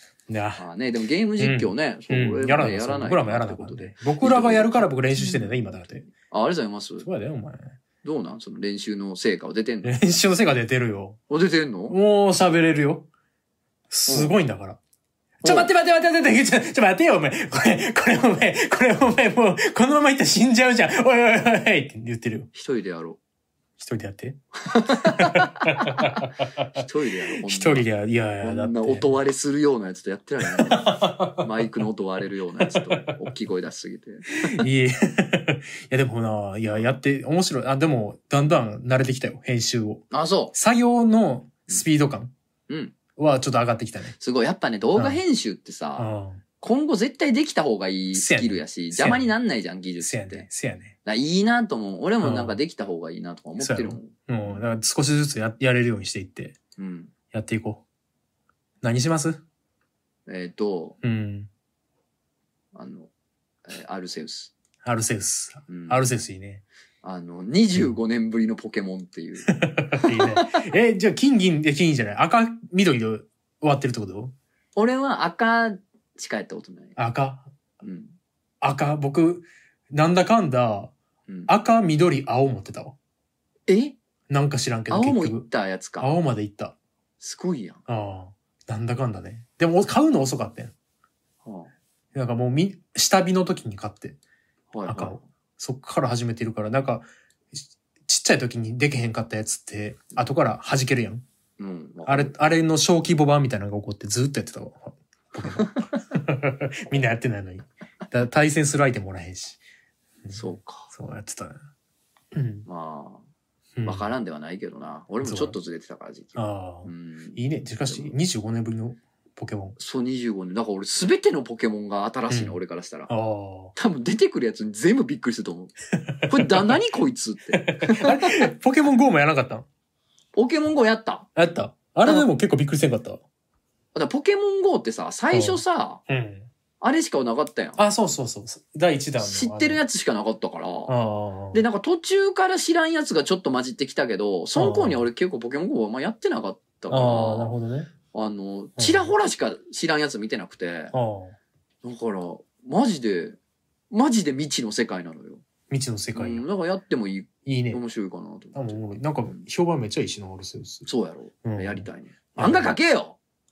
であまあね、でもゲーム実況ね、そうれもん、ねやらないですよ僕らもやらなっいてここととでで。。僕らがやるから僕練習してんだよね、今だって。あ、ありがとうございます。そうだよ、お前。どうなんその練習の成果は出てんの 練習の成果出てるよ。お、出てんのもう喋れるよ。すごいんだから。ちょ、待って待って待って待って、ちょ、ちょ、待てよ、お前。これ、これお前、これお前、もう、このままいったら死んじゃうじゃん。おいおいおいおいって言ってるよ。一人でやろ一人でや って。う。一人でやろう。こんな 一人でや、いやいこや、んだって。な音割れするようなやつとやってられない。 マイクの音割れるようなやつと、大きい声出しすぎて。いえ。い や、でもな、いや、やって、面白い。あ、でも、だんだん慣れてきたよ、編集を。あ、そ作業のスピード感う。うん。はちょっと上がってきたね。すごい。やっぱね、動画編集ってうさ、ん。今後絶対できた方がいいスキルやし、せ邪やね魔になんないじゃん、技術せやって。だかね。せやね。らいいなと思う。俺もなんかできた方がいいなとか思ってるもん。うん。だから少しずつややれるようにしていって、うん。やっていこう。何しますえっと、うん。あの、えーアルセウス。アルセウス。うんアルセウスいいね。 あの、25年ぶりのポケモンっていう。いいね。え、じゃあ金銀、え金銀じゃない。赤、緑で終わってるってこと俺は赤しかやったことない。赤、うん。赤、僕、なんだかんだ、うん、赤、緑、青持ってたわ。えなんか知らんけど、青結も行っ局。たやつか。青まで行った。すごいやん。ああ。なんだかんだね。でも、買うの遅かったやん。はなんかもうみ、下火の時に買って。あはいはい赤をそっから始めてるから、なんか、ちちっちゃい時にできへんかったやつって、後から弾けるやん。うん。わかあるれ、あれの小規模版みたいなのが起こってずっとやってたわ。ポケモン みんなやってないのに。だ対戦する相手もおらへんし。んそう。か。そうやってたな。うん。まうあ、わからん。んではないけどな。俺もちょっとずれてたから、時期。ああう。ん。いいね。しかし、25年ぶりのポケモン。そう、25年。だから俺、すべてのポケモンが新しいの、うん俺からしたら。あ多分出てくるやつに全部びっくりすると思う。これ だ、何こいつって。あ。あれ、ポケモン GO もやらなかったのポケモン GO やったやった。あれでも結構びっくりせんかった。だからポケモン GO ってさ、最初さ、うん。あれしかなかったやん。あ、そうそうそうそう。第1弾の。知ってるやつ。つしかなかったから。ああ。で、なんか途中から知らんやつがちょっと混じってきたけど、その頃には俺結構ポケモン GO はあんまやってなかったから、ああ、なあるほどね。の、ちらほらしか知らんやつ見てなくて、だかああ。ら、マジで、マジで未知の世界なのよ。未知の世う界や。ん、だからやってもいい、いいね。面白いかなとあ、思って。もう、なんか、評判めっちゃいいしな、アルセウス。そうやろ、うんやりたいね。漫画描け よ